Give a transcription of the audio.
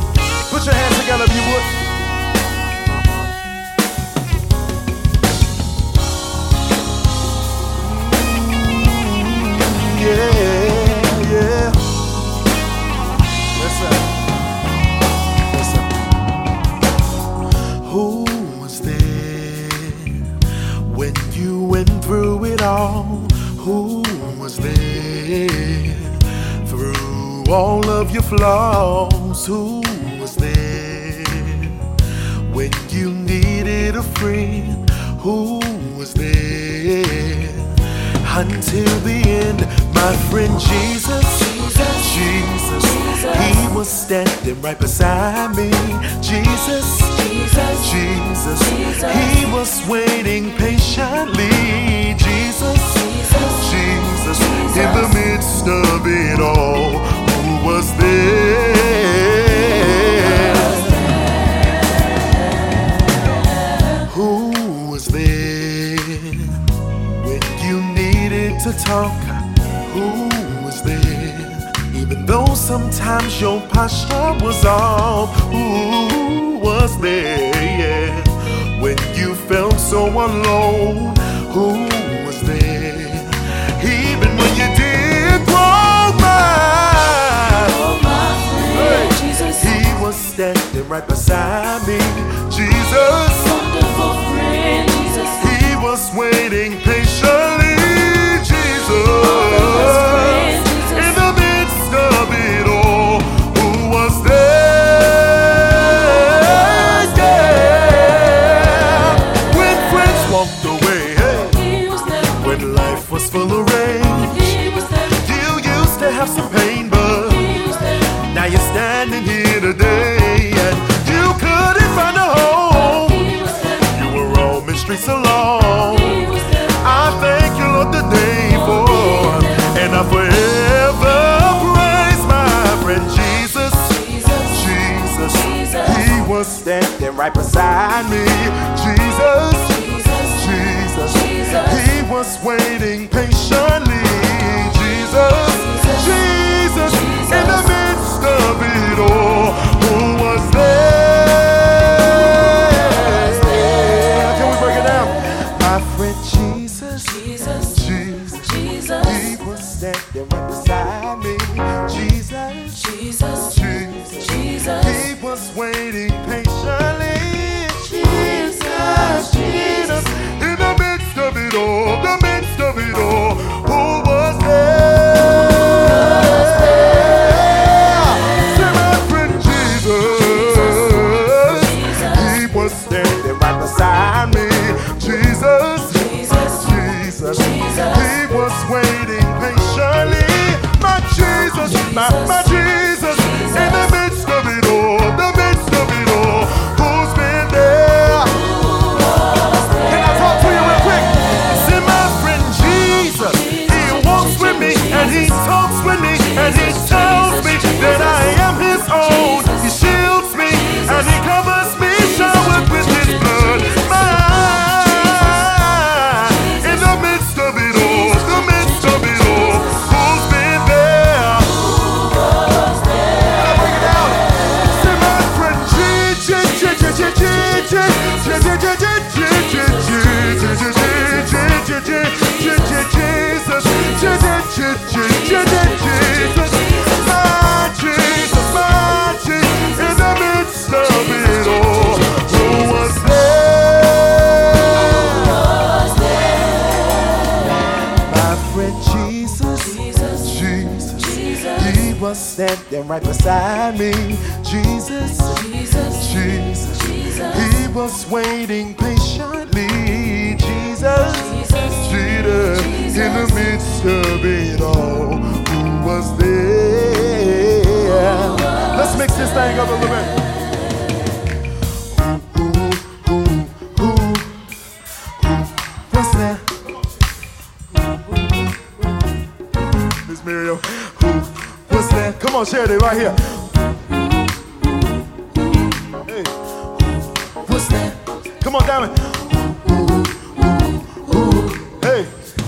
Put your hands together if you would. Yeah, yeah. Listen, listen. Who was there when you went through it all? Who was there through all of your flaws? Who was there when you needed a friend? Who was there until the end? My friend Jesus, Jesus, Jesus, He was standing right beside me. Jesus, Jesus, Jesus, He was waiting patiently. Jesus, Jesus, in the midst of it all, who was there? Who was there when you needed to talk? Who was there? Even though sometimes your posture was off, who was there? Yeah. When you felt so alone, who was there? Even when you did grow by, he was standing right beside me, Jesus. He was waiting patiently, Jesus. In the midst of it all, who was there? Yeah. When friends walked away, hey. when life was full of rain, you used to have some pain, but now you're standing here today, and you couldn't find a home. You were roaming streets alone. I thank you, Lord, today for, and I forever praise my friend Jesus. Jesus, He was standing right beside me. Jesus, Jesus, He was waiting patiently. Jesus, Jesus, in the midst of it all, who was there? Can we break it down? My friend Jesus, Jesus. He was standing right beside me. Jesus, Jesus. He was waiting patiently. Jesus, Jesus. In the midst of it all, the midst of it all, who was there? Say, my friend Jesus. He was standing right beside me. Jesus. Jesus. He was waiting patiently. My Jesus, my, my Jesus, in the midst of it all, the midst of it all. Who's been there? Can I talk to you real quick? See, my friend Jesus, he walks with me and he talks with me and he tells me that I am his own. He shields me and he covers me, showered with his blood. My in the midst of it all, the midst of it all, who's been there? Now break it down. Say, my friend, Jesus, Jesus, Jesus, Jesus, Jesus, Jesus, Jesus, Jesus, Jesus, my Jesus, my Jesus, in the midst of it all, who was there? My friend Jesus, Jesus. He was standing right beside me, Jesus, Jesus. He was waiting patiently, Jesus, Jesus. In the midst of it all, who was there? Let's mix this thing up a little bit. Who was there? Miss Muriel. Who was there? Come on, share it right here. Hey. What's that? Come on, Diamond. Hey.